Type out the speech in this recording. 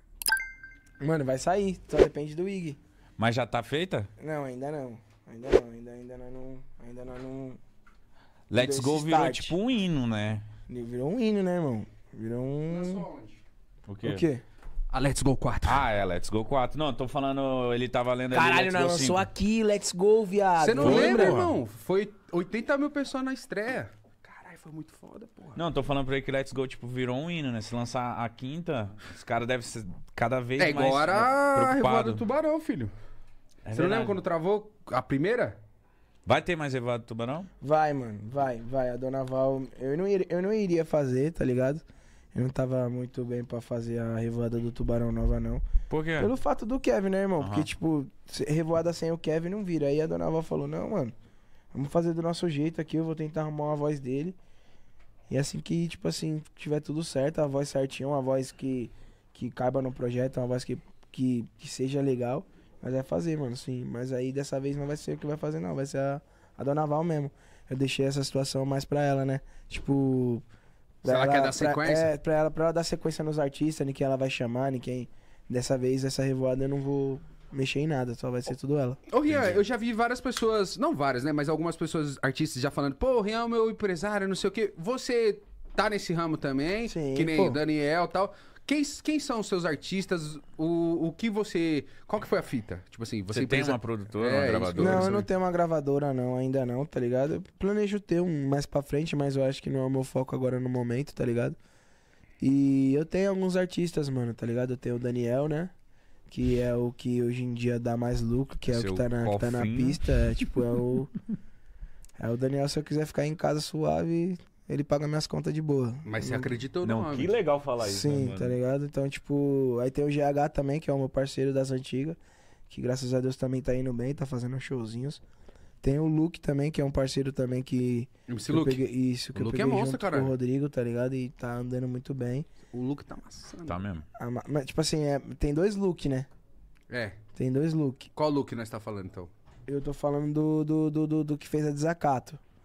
Mano, vai sair. Só depende do Ig. Mas já tá feita? Não, ainda não. Ainda não. Ainda, ainda nós não. Ainda não. Let's Go virou start. tipo um hino, né? Virou um hino, né, irmão? Virou um. O quê? O quê? A Let's Go 4. Ah, é, Let's Go 4. Não, tô falando, ele tava lendo ali Caralho, nós Go lançou 5. aqui, Let's Go, viado. Você não Foi, lembra, irmão? Foi 80 mil pessoas na estreia. Foi muito foda, porra. Não, tô falando pra ele que Let's Go, tipo, virou um hino, né? Se lançar a quinta, os caras devem ser cada vez É mais igual né, a Revoada do Tubarão, filho. É Você não lembra verdade. quando travou a primeira? Vai ter mais Revoada do Tubarão? Vai, mano, vai, vai. A Dona Val, eu não, iria, eu não iria fazer, tá ligado? Eu não tava muito bem pra fazer a revoada do Tubarão Nova, não. Por quê? Pelo fato do Kevin, né, irmão? Aham. Porque, tipo, revoada sem o Kevin não vira. Aí a Dona Val falou, não, mano, vamos fazer do nosso jeito aqui, eu vou tentar arrumar uma voz dele. E assim que, tipo assim, tiver tudo certo, a voz certinha, uma voz que, que caiba no projeto, uma voz que, que, que seja legal, mas vai fazer, mano, sim. Mas aí dessa vez não vai ser o que vai fazer, não. Vai ser a, a Dona Val mesmo. Eu deixei essa situação mais pra ela, né? Tipo. Se ela quer dar pra- sequência? É, pra ela, pra ela dar sequência nos artistas, nem quem ela vai chamar, nem quem. Dessa vez, essa revoada eu não vou mexer em nada, só vai ser tudo ela. Ô, Rian, eu já vi várias pessoas, não várias, né? Mas algumas pessoas, artistas, já falando, pô, o Rian é o meu empresário, não sei o quê. Você tá nesse ramo também, Sim, que nem pô. o Daniel e tal. Quem, quem são os seus artistas? O, o que você. Qual que foi a fita? Tipo assim, você, Você tem empresa- uma produtora, É, uma gravadora? Não, eu não saber. tenho uma gravadora não, ainda não, tá ligado? Eu planejo ter um mais pra frente, mas eu acho que não é o meu foco agora no momento, tá ligado? E eu tenho alguns artistas, mano, tá ligado? Eu tenho o Daniel, né? Que é o que hoje em dia dá mais lucro, que é o Seu que tá na, que tá na pista. É, tipo, é o. É o Daniel, se eu quiser ficar em casa suave, ele paga minhas contas de boa. Mas você acreditou Não, no que legal falar isso, Sim, né, tá ligado? Então, tipo, aí tem o GH também, que é o meu parceiro das antigas, que graças a Deus também tá indo bem, tá fazendo showzinhos. Tem o Luke também, que é um parceiro também que. MC que eu Luke. peguei- isso, que O eu Luke é peguei monstro, junto caralho. com o Rodrigo, tá ligado? E tá andando muito bem. O Luke tá amassando. Tá mesmo. Ah, ma- Mas, tipo assim, é, tem dois Luke, né? É. Tem dois Luke. Qual Luke nós tá falando, então? Eu tô falando do, do, do, do, do que fez a desacato.